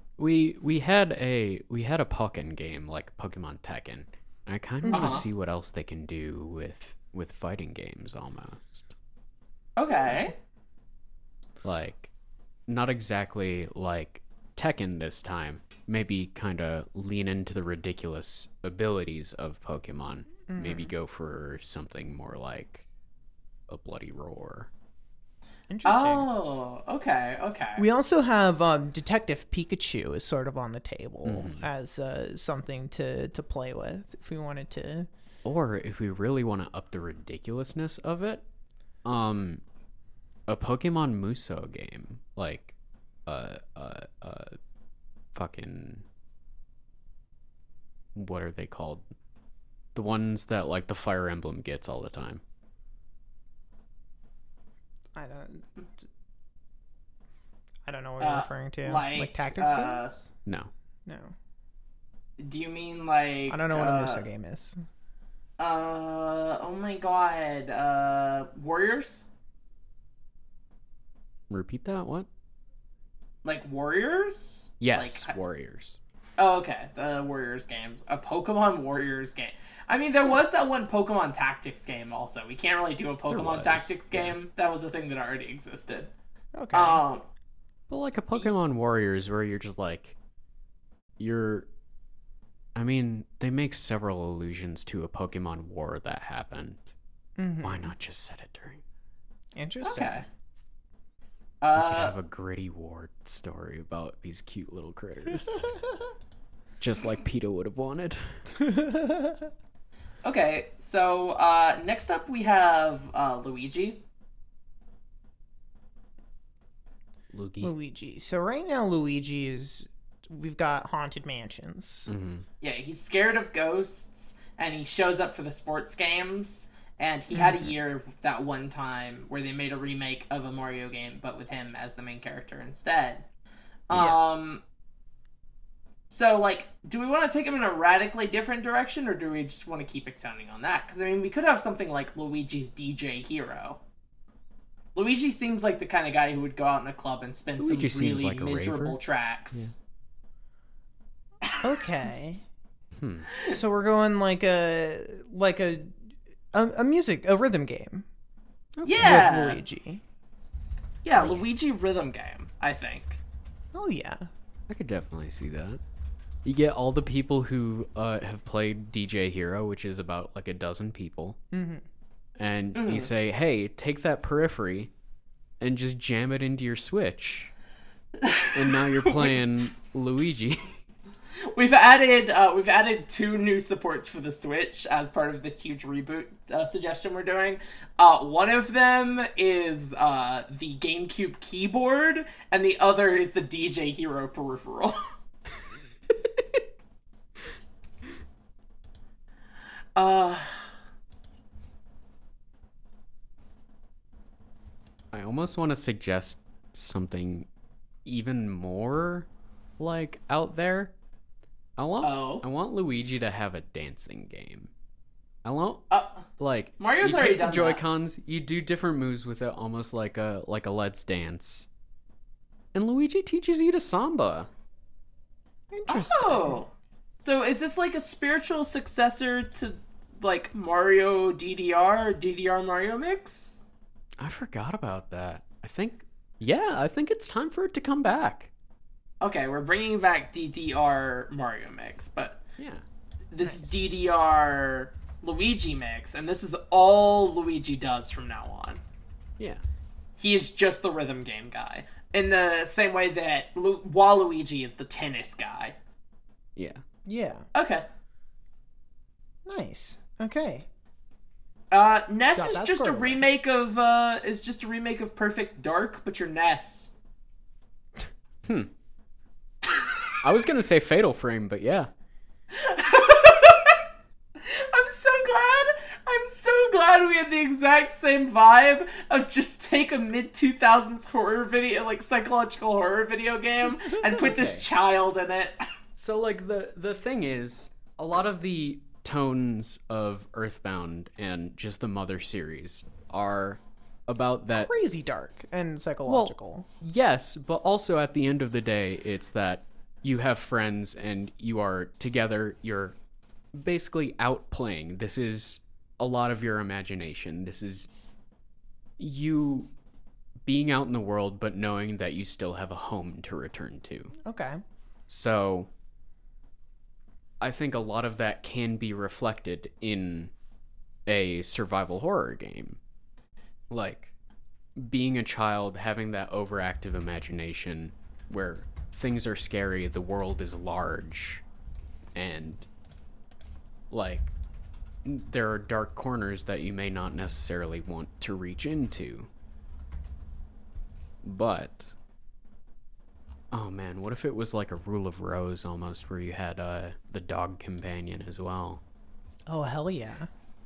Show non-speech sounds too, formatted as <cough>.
We we had a we had a Pokken game like Pokemon Tekken. I kind of want Uh-huh. to see what else they can do with with fighting games almost. Okay. Like not exactly like Tekken this time. Maybe kind of lean into the ridiculous abilities of Pokemon. Maybe go for something more like a bloody roar. interesting Oh, okay, okay. We also have um, Detective Pikachu is sort of on the table as uh, something to, to play with if we wanted to. Or if we really want to up the ridiculousness of it, um, a Pokemon Muso game, like, uh, uh, uh, fucking, what are they called? The ones that like the Fire Emblem gets all the time. I don't. I don't know what Uh, you're referring to. like, tactics uh, games? No, No, Do you mean like? I don't know what a uh, Muso game is. Uh, oh my god. Uh, warriors? repeat that. What? Like warriors? Yes, Like, I- Warriors. oh, okay. The warriors games. A Pokemon warriors game. I mean, there was that one Pokemon tactics game also. We can't really do a Pokemon was, tactics yeah. game. That was a thing that already existed. Okay. Um, But like a Pokemon Warriors, where you're just like, you're. I mean, they make several allusions to a Pokemon War that happened. Mhm. Why not just set it during? Interesting. okay. We could Uh, have a gritty war story about these cute little critters, just like Peter would have wanted. <laughs> okay. So, uh, next up we have, uh, Luigi. Luigi. Luigi. So right now Luigi is we've got haunted mansions. hmm Yeah, he's scared of ghosts and he shows up for the sports games. And he Mm-hmm. had a year that one time where they made a remake of a Mario game, but with him as the main character instead. Yeah. Um, so like, do we want to take him in a radically different direction, or do we just want to keep expounding on that? Because I mean, we could have something like Luigi's DJ Hero. Luigi seems like the kind of guy who would go out in a club and spin Luigi some seems really like a miserable raver. tracks. Okay. Hmm. so we're going like a like a a, a music a rhythm game Yeah, with Luigi. Yeah, Luigi rhythm game, I think. Oh yeah. I could definitely see that. You get all the people who uh, have played DJ Hero, which is about like a dozen people, Mhm. and you Mhm. say, "Hey, take that periphery and just jam it into your Switch," and now you're playing Luigi. <laughs> We've added uh, we've added two new supports for the Switch as part of this huge reboot uh, suggestion we're doing. Uh, one of them is uh, the GameCube keyboard, and the other is the DJ Hero peripheral. <laughs> uh, I almost want to suggest something even more like out there. I want Oh. I want Luigi to have a dancing game. I want uh, like Mario's you already take the done that. Joy Cons, you do different moves with it, almost like a like a Let's Dance. And Luigi teaches you to samba. Interesting. oh, so is this like a spiritual successor to like Mario DDR DDR Mario mix? I forgot about that. I think yeah, I think it's time for it to come back. Okay, we're bringing back DDR Mario mix, but Yeah. this is DDR Luigi mix, and this is all Luigi does from now on. Yeah. He is just the rhythm game guy, in the same way that Lu- Waluigi is the tennis guy. Yeah. Yeah. Okay. Nice. Okay. Uh, Ness Got is that just a squared away. remake of uh, is just a remake of Perfect Dark, but you're Ness. I was gonna say Fatal Frame, but yeah. <laughs> I'm so glad. I'm so glad we had the exact same vibe of just take a mid 2000s horror video, like psychological horror video <laughs> game, and put this child in it. So like the the thing is, a lot of the tones of Earthbound and just the Mother series are about that Crazy dark and psychological. Yes, but also at the end of the day, it's that you have friends and you are together. You're basically out playing. This is a lot of your imagination. This is you being out in the world, but knowing that you still have a home to return to. okay. So I think a lot of that can be reflected in a survival horror game. Like being a child, having that overactive imagination where things are scary, the world is large, and like there are dark corners that you may not necessarily want to reach into. But Oh man, what if it was like a rule of rose almost where you had uh the dog companion as well? Oh hell yeah.